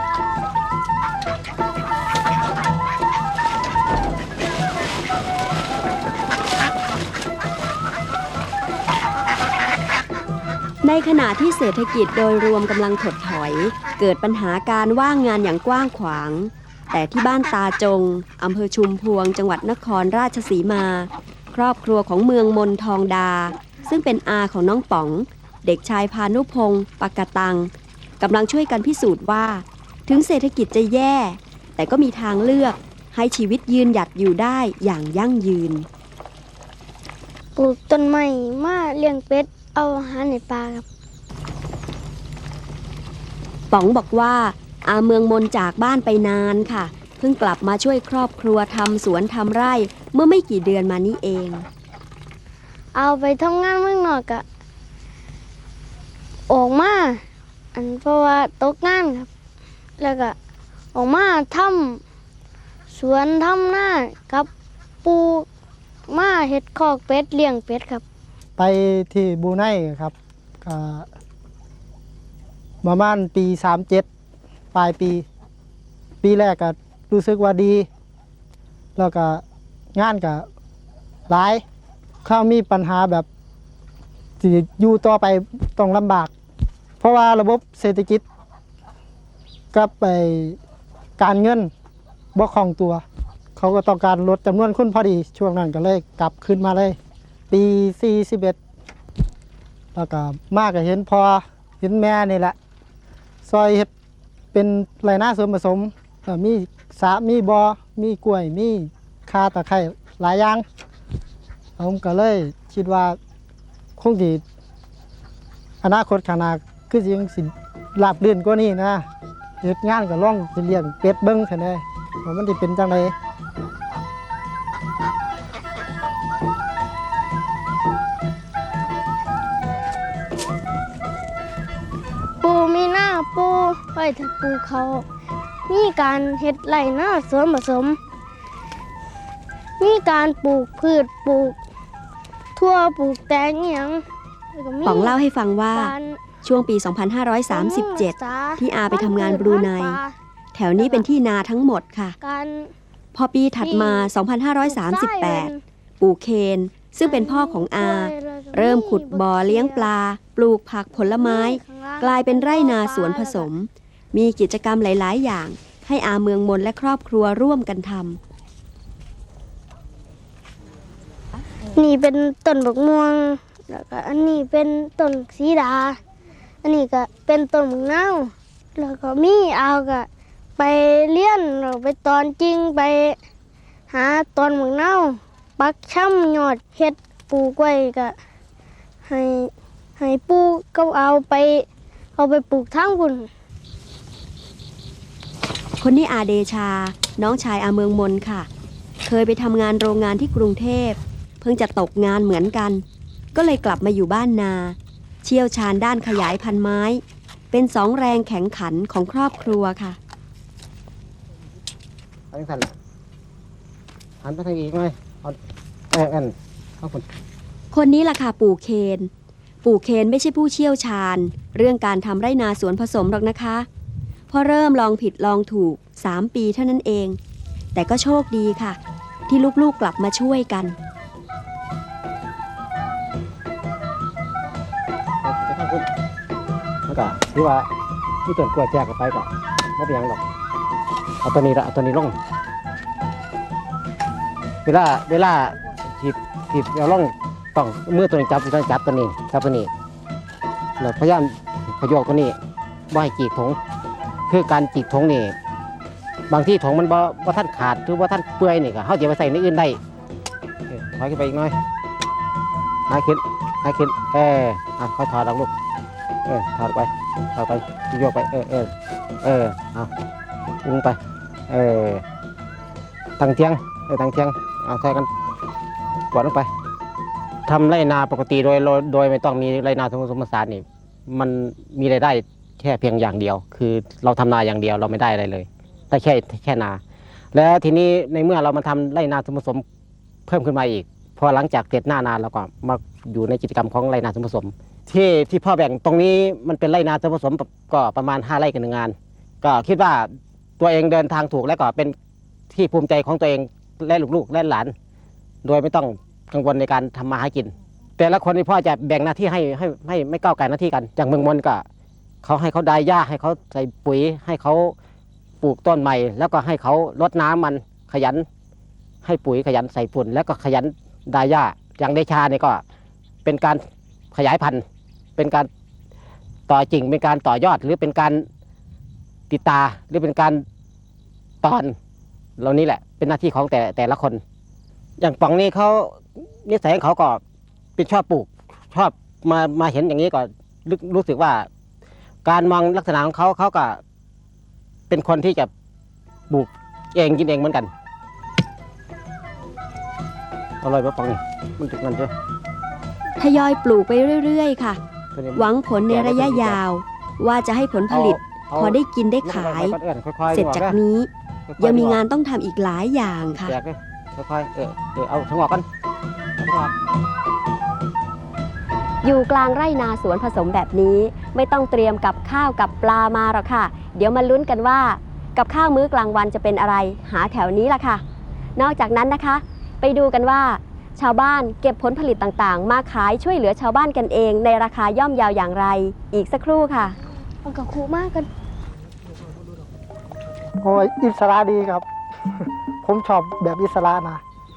ในขณะที่เศรษฐกิจโดยรวมกำลังถดถอย เกิดปัญหาการว่างงานอย่างกว้างขวาง แต่ที่บ้านตาจงอำเภอชุมพวง จังหวัดนครราชสีมา ครอบครัวของเมืองมนทองดา ซึ่งเป็นอาของน้องป๋อง เด็กชายพานุพงศ์ปากตังกำลังช่วยกันพิสูจน์ว่า ถึงเศรษฐกิจจะแย่ แต่ก็มีทางเลือกให้ชีวิตยืนหยัดอยู่ได้อย่างยั่งยืน ปลูกต้นไม้มาเลี้ยงเป็ด เอาอาหารในปลาครับป๋องบอกว่า อาเมืองมนจากบ้านไปนานค่ะ เพิ่งกลับมาช่วยครอบครัวทำสวนทำไร่ เมื่อไม่กี่เดือนมานี้เอง เอาไปทำงานเมืองนอกก็ออกมา อันเพราะว่าตกงานครับ แล้วก็ออกมาทำสวนทำหน้ากับปลูกมาเฮ็ดคอกเป็ดเลี้ยงเป็ดครับ ไปที่บูไนครับประมาณปีสามเจ็ดปลายปี ปีแรกก็รู้สึกว่าดี แล้วก็งานก็หลายเข้ามีปัญหาแบบที่อยู่ต่อไปต้องลำบาก เพราะว่าระบบเศรษฐกิจกับไปการเงินบ่คล่องตัว เขาก็ต้องการลดจำนวนคนพอดี ช่วงนั้นก็เลยกลับขึ้นมาเลย ปี41แล้วก็มากก็เห็นพอเห็นแม่นี่แหละ ซอยเฮ็ดเป็นไรหน้าส่วนผสมมีสามีบอมีกล้วย มีคาตะไคร้หลายอย่าง ผมก็เลยคิดว่าคงสิอนาคตข้างหน้าคือสิยังสิราบรื่นกว่านี้นะเฮ็ดงานก็ล่องสิเลี้ยงเป็ดเบิ่งซั่นเด้ว่ามันสิเป็นจังได ว้ถ้าปูเขามีการเฮ็ดไรหน้าสวนผสม มีการปลูกพืชปลูก ทั่วปลูกแตงอหยังแล้วก็มีป๋องเล่าให้ฟังว่า การช่วงปี 2537 ที่อาไปทำงานบรูไนการแถวนี้เป็นที่นาทั้งหมดค่ะ การพอปีถัดมา 2538 ปู่เคน ซึ่งเป็นพ่อของอา เริ่มขุดบ่อเลี้ยงปลา ปลูกผักผลไม้ กลายเป็นไร่นาสวนผสม มีกิจกรรมหลาย ๆ อย่าง ให้อาเมืองมนและครอบครัวร่วมกันทนี่เป็นต้นบกม่วง แล้วก็อันนี้เป็นต้นสีดา อันนี้ก็เป็นต้นมะนาวแล้วก็มีเอาก็ไปเลี้ยนเราไปตอนจริงไปหาตอนมะนาวปักช่ำยอดเฮ็ดปูกไว้ก็ให้ให้ปูก็เอาไป เอาไปปลูกทั้งคุณ คนนี้อาเดชา น้องชายอาเมืองมนค่ะ เคยไปทำงานโรงงานที่กรุงเทพ เพิ่งจะตกงานเหมือนกัน ก็เลยกลับมาอยู่บ้านนา เชี่ยวชาญด้านขยายพันธุ์ไม้ เป็นสองแรงแข็งขันของครอบครัวค่ะเอาจังซั่นล่ะหันไปทางอีกหน่อยเอาเอออันเอาคนคนนี้ล่ะค่ะปู่เคน ปู่เคนไม่ใช่ผู้เชี่ยวชาญ เรื่องการทำไรนาสวนผสมหรอกนะคะ พอเริ่มลองผิดลองถูก 3 ปีเท่านั้นเอง แต่ก็โชคดีค่ะ ที่ลูกๆกลับมาช่วยกันไปทางคุณแล้วก็ถือว่าที่ต้นกล้วยแจกกันไปก็ไม่เป็นยังหรอกเอาตัวนี้ละเอาตัวนี้ลงเวลาเวลาถีบถีบเอาล่องต้องเมื่อตัวนี้จับต้องจับตัวนี้จับตัวนี้แล้วพยายามขยโยกตัวนี้บ่ให้จีกถง คือการจีกถงนี่บางที่ถงมันบ่บ่ท่านขาดหรือว่าท่านเปื่อยนี่ก็เขาจะไปใส่ในอื่นได้ถอยขึ้นไปอีกหน่อยหาขึ้นหาขึ้นเอออะค่อยถอดออกลูกเออถอดไปถอดไปโยกไปเออเออเออเอาลงไปเออตังเทียงเออตังเทียงเอาใส่กันกวาดลงไปทำไรนาปกติโดยโดยไม่ต้องมีไรนาสมผสมสานนี่มันมีรายได้ แค่เพียงอย่างเดียว คือเราทำนาอย่างเดียวเราไม่ได้อะไรเลยได้แค่แค่นา แล้วทีนี้ในเมื่อเรามาทำไรนาสมผสมเพิ่มขึ้นมาอีก พอหลังจากเสร็จหน้านาเราก็มาอยู่ในกิจกรรมของไรนาสมผสม ที่ที่พ่อแบ่งตรงนี้มันเป็นไรนาสมผสมก็ประมาณ 5ไร่กันหนึ่งงาน ก็คิดว่าตัวเองเดินทางถูกและก็เป็นที่ภูมิใจของตัวเองและลูกๆและหลาน โดยไม่ต้องกังวลในการทำมาหากิน แต่ละคนนี่พ่อจะแบ่งหน้าที่ให้ให้ไม่ก้าวไก่หน้าที่กัน อย่างเมืองมนก็ เขาให้เขาไดายหญ้าให้เขาใส่ปุ๋ย ให้เขาปลูกต้นใหม่ แล้วก็ให้เขารดน้ำมันขยัน ให้ปุ๋ยขยันใส่ฝุ่น แล้วก็ขยันไดายหญ้าอย่างเดชาเนี่ยก็เป็นการขยายพันธุ์ เป็นการต่อจริงเป็นการต่อยอดหรือเป็นการติดตาหรือเป็นการตอนเหล่านี้แหละ เป็นหน้าที่ของแต่แต่ละคน อย่างป๋องนี่เขานิสัยของเขาก็เป็นชอบปลูก ชอบมามาเห็นอย่างนี้ก็รู้สึกว่า การมองลักษณะของเขาเขาก็เป็นคนที่จะปลูกเองกินเองเหมือนกันอร่อยปะปองนี่มันถึงนั่นใช่ทยอยปลูกไปเรื่อย ๆ ค่ะ หวังผลในระยะยาว ว่าจะให้ผลผลิต พอได้กินได้ขาย เสร็จจากนี้ ยังมีงานต้องทำอีกหลายอย่างค่ะแจกเลยค่อยๆเออเออเอาทั้งหมดกันเอาทั้งหมด อยู่กลางไร่นาสวนผสมแบบนี้ ไม่ต้องเตรียมกับข้าวกับปลามาหรอกค่ะ เดี๋ยวมาลุ้นกันว่า กับข้าวมื้อกลางวันจะเป็นอะไรหาแถวนี้ล่ะค่ะ นอกจากนั้นนะคะ ไปดูกันว่า ชาวบ้านเก็บผลผลิตต่างๆ มาขายช่วยเหลือชาวบ้านกันเอง ในราคาย่อมเยาวอย่างไร อีกสักครู่ค่ะมันก็คูมากกันเพราะว่าอิสระดีครับ ผมชอบแบบอิสระนะ